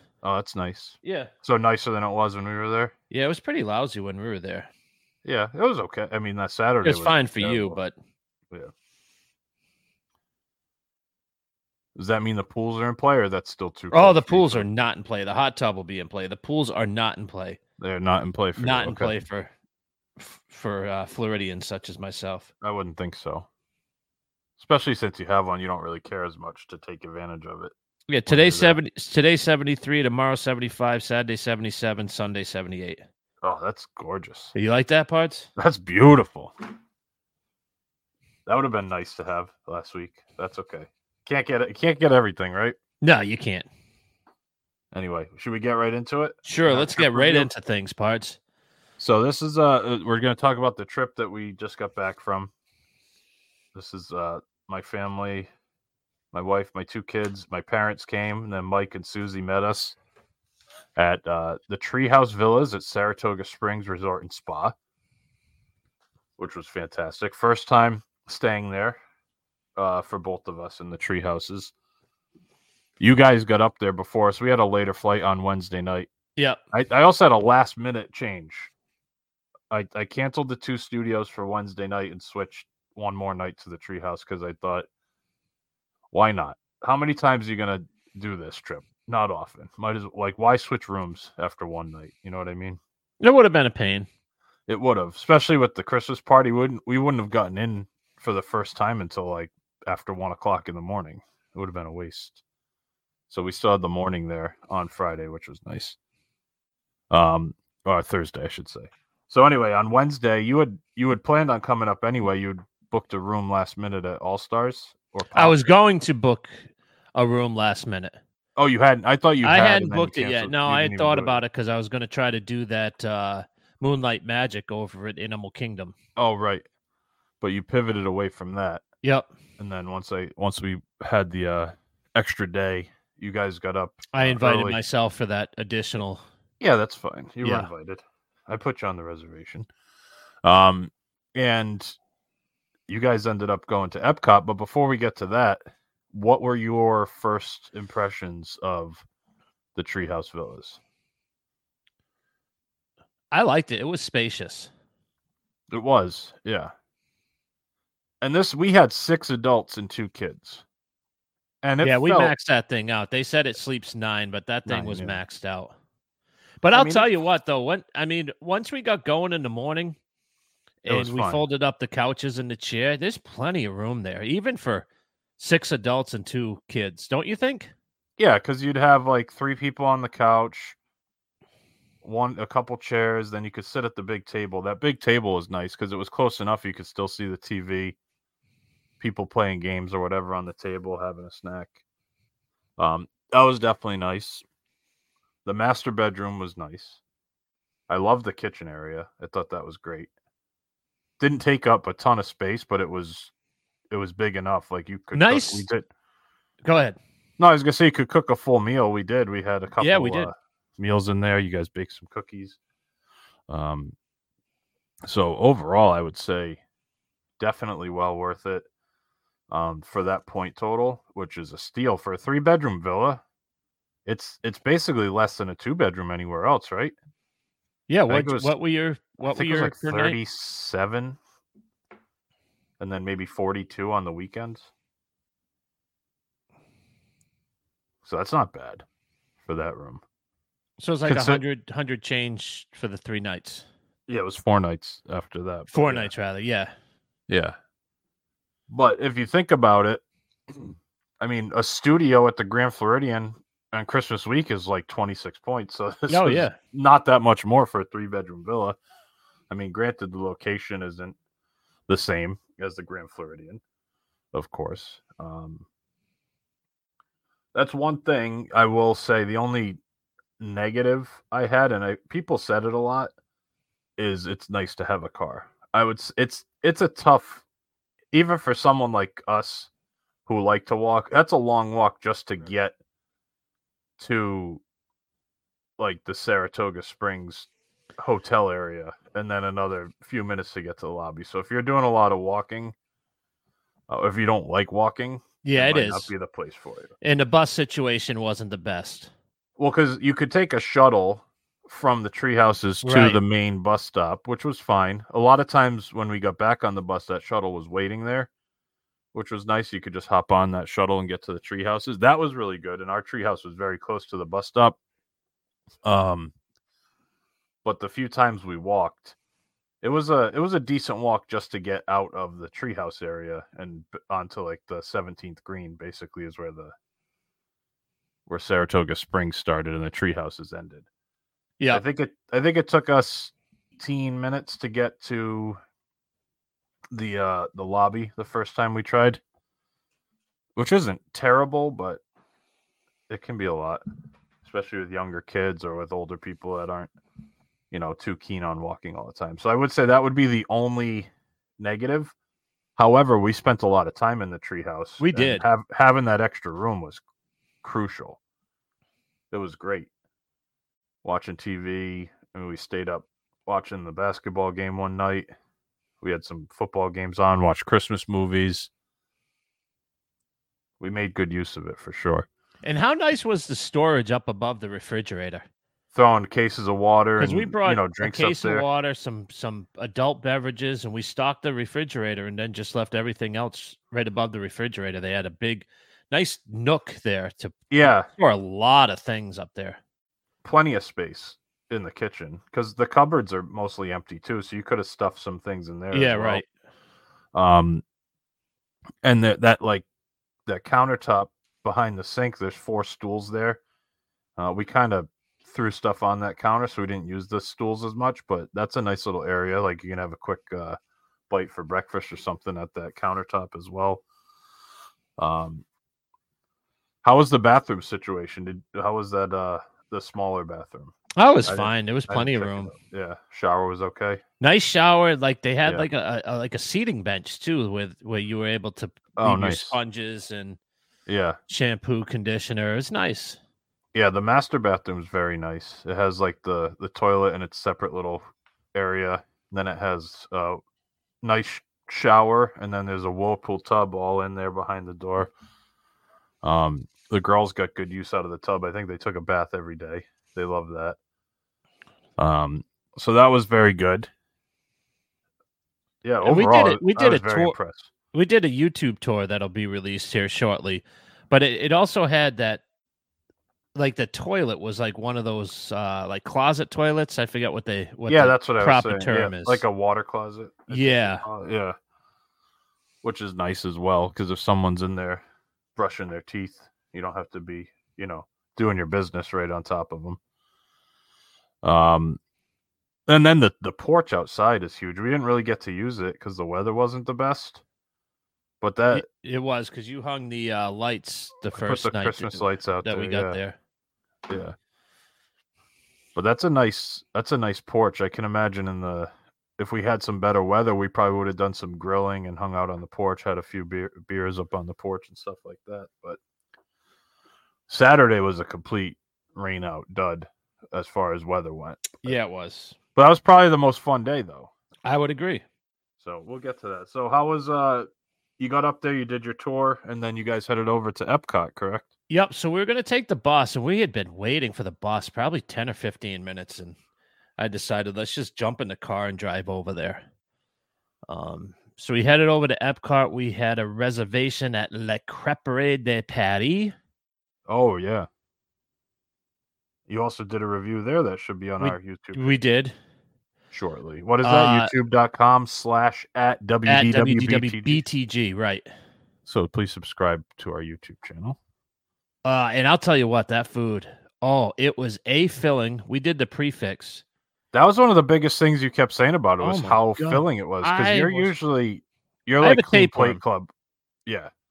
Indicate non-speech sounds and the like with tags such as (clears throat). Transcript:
oh, that's nice. Yeah. So nicer than it was when we were there. Yeah, it was pretty lousy when we were there. Yeah, it was okay. I mean, that Saturday It's was fine for you, terrible. but does that mean the pools are in play, or that's still too? oh, cold the for you pools for- are not in play. The hot tub will be in play. The pools are not in play. they're not in play for you, Not in okay. play for f- for uh, Floridians such as myself. I wouldn't think so. Especially since you have one, you don't really care as much to take advantage of it. Yeah, today is that? 70, today 73, tomorrow 75, Saturday 77, Sunday 78. Oh, that's gorgeous. You like that parts? That's beautiful. That would have been nice to have last week. That's okay. Can't get it. Can't get everything right. No, you can't. Anyway, should we get right into it? Sure, Not let's trip get right review? into things, parts. So this is uh, uh, we're gonna talk about the trip that we just got back from. This is uh, my family, my wife, my two kids, my parents came, and then Mike and Susie met us at uh, the Treehouse Villas at Saratoga Springs Resort and Spa, which was fantastic. First time staying there uh, for both of us in the tree houses. You guys got up there before us. We had a later flight on Wednesday night. Yep. I, I also had a last minute change. I, I canceled the two studios for Wednesday night and switched one more night to the treehouse because I thought, why not? How many times are you gonna do this trip? Not often. Might as like why switch rooms after one night? You know what I mean? It would have been a pain. It would have, especially with the Christmas party. Wouldn't we wouldn't have gotten in for the first time until like after one o'clock in the morning. It would have been a waste. So we still had the morning there on Friday, which was nice. Um, or Thursday, I should say. So anyway, on Wednesday, you had you had planned on coming up anyway. You had booked a room last minute at All Stars, Or I was Poplar? going to book a room last minute. Oh, you hadn't. I thought you. I had, hadn't and then you booked it yet. canceled. No, You I didn't had even thought do it. about it because I was going to try to do that uh, Moonlight Magic over at Animal Kingdom. Oh, right. But you pivoted away from that, Yep. and then once I once we had the uh extra day, you guys got up. I uh, invited early. myself for that additional. Yeah, that's fine. You Yeah. were invited. I put you on the reservation. Um, and you guys ended up going to Epcot. But before we get to that, what were your first impressions of the Treehouse Villas? I liked it. It was spacious. It was, yeah. And this, we had six adults and two kids. And it yeah, we felt- maxed that thing out. They said it sleeps nine, but that thing Nine, was yeah. maxed out. But I I'll mean, tell it- you what, though, when I mean, once we got going in the morning, It and was we fun. folded up the couches and the chair, there's plenty of room there, even for six adults and two kids. Don't you think? Yeah, because you'd have like three people on the couch, one a couple chairs, then you could sit at the big table. That big table was nice because it was close enough you could still see the TV, people playing games or whatever on the table, having a snack. Um, that was definitely nice. The master bedroom was nice. I love the kitchen area. I thought that was great. Didn't take up a ton of space, but it was it was big enough. Like you could cook- Nice. we did Go ahead. no, I was gonna say you could cook a full meal. We did. We had a couple. Yeah, we did. uh, meals in there. You guys baked some cookies. Um. So overall, I would say definitely well worth it. Um, for that point total, which is a steal for a three bedroom villa. It's it's basically less than a two bedroom anywhere else, right? Yeah. think What, it was- what were your I what were think it was your like per night? thirty seven, and then maybe forty two on the weekends. So that's not bad for that room. So it was like a consi- hundred hundred change for the three nights, Yeah, it was four nights after that. but four yeah. nights rather. Yeah. Yeah. But if you think about it, (clears throat) I mean, a studio at the Grand Floridian on Christmas week is like 26 points. So (laughs) this Oh, is yeah. not that much more for a three bedroom villa. I mean, granted, the location isn't the same as the Grand Floridian, of course. Um, that's one thing I will say. The only negative I had, and I, people said it a lot, is it's nice to have a car. I would. s- It's it's a tough, even for someone like us who like to walk. That's a long walk just to get to like the Saratoga Springs hotel area, and then another few minutes to get to the lobby. So if you're doing a lot of walking, uh, if you don't like walking, Yeah, it might Not is. be the place for you. And the bus situation wasn't the best. Well, because you could take a shuttle from the tree houses to Right. the main bus stop, which was fine. A lot of times when we got back on the bus, that shuttle was waiting there, which was nice. You could just hop on that shuttle and get to the tree houses. That was really good. And our tree house was very close to the bus stop. Um, but the few times we walked, it was a it was a decent walk just to get out of the treehouse area and b- onto like the 17th green basically is where the where Saratoga Springs started and the tree houses ended. Yeah. I think it I think it took us 10 minutes to get to the uh the lobby the first time we tried. Which isn't terrible, but it can be a lot, especially with younger kids or with older people that aren't, you know, too keen on walking all the time. So I would say that would be the only negative. However, we spent a lot of time in the treehouse. We and did. Have, having that extra room was crucial. It was great. Watching TV. I mean, we stayed up watching the basketball game one night. We had some football games on, watched Christmas movies. We made good use of it for sure. And how nice was the storage up above the refrigerator? Throwing cases of water and Because we brought you know a drinks up case there. of water, some some adult beverages, and we stocked the refrigerator, and then just left everything else right above the refrigerator. They had a big, nice nook there to Yeah, store a lot of things up there. plenty of space in the kitchen because the cupboards are mostly empty too. So you could have stuffed some things in there. as yeah, well. right. Um, and that that like that countertop behind the sink, there's four stools there. Uh, we kind of threw stuff on that counter, so we didn't use the stools as much. But that's a nice little area. Like you can have a quick uh, bite for breakfast or something at that countertop as well. Um, how was the bathroom situation? Did how was that? Uh, the smaller bathroom. I was I didn't- fine. There was I didn't plenty of check it room. out. Yeah, shower was okay. Nice shower. Like they had Yeah. like a, a like a seating bench too, with where you were able to Oh, leave your nice. sponges and Yeah, shampoo, conditioner. It's nice. yeah. The master bathroom's very nice. It has like the the toilet and its separate little area. Then it has uh, nice sh- shower, and then there's a whirlpool tub all in there behind the door. Um, the girls got good use out of the tub. I think they took a bath every day. They love that. Um, so that was very good. Yeah, And we did overall, it- we I did was a very tour- impressed. We did a YouTube tour that'll be released here shortly, but it, it also had that like the toilet was like one of those uh like closet toilets. I forget what they what yeah, the that's what I proper was saying. term yeah, is. like a water closet. I think they Yeah. call it, yeah, which is nice as well because if someone's in there brushing their teeth, you don't have to be, you know, doing your business right on top of them. Um, and then the the porch outside is huge. We didn't really get to use it because the weather wasn't the best. But that it, it was because you hung the uh lights the I put first the night Christmas that, lights out that there, we got yeah. there. Yeah. But that's a nice that's a nice porch. I can imagine in the if we had some better weather, we probably would have done some grilling and hung out on the porch, had a few beer, beers up on the porch and stuff like that. But Saturday was a complete rain out dud as far as weather went. Yeah, it was. But that was probably the most fun day though. I would agree. So we'll get to that. So how was uh you got up there, you did your tour, and then you guys headed over to Epcot, correct? Yep. So we were going to take the bus, and we had been waiting for the bus probably 10 or 15 minutes. And I decided, let's just jump in the car and drive over there. Um, so we headed over to Epcot. We had a reservation at La Creperie de Paris. Oh yeah. You also did a review there that should be on We- our YouTube We did shortly. What is uh, that? YouTube.com slash at at WDWBTD. WDWBTG, right? So please subscribe to our YouTube channel. Uh, and I'll tell you what, that food, oh, it was a filling. We did the prefix. That was one of the biggest things you kept saying about it Oh was my how God. filling it was. Because I you're was- usually you're I have like a clean plate tapeworm. club. Yeah.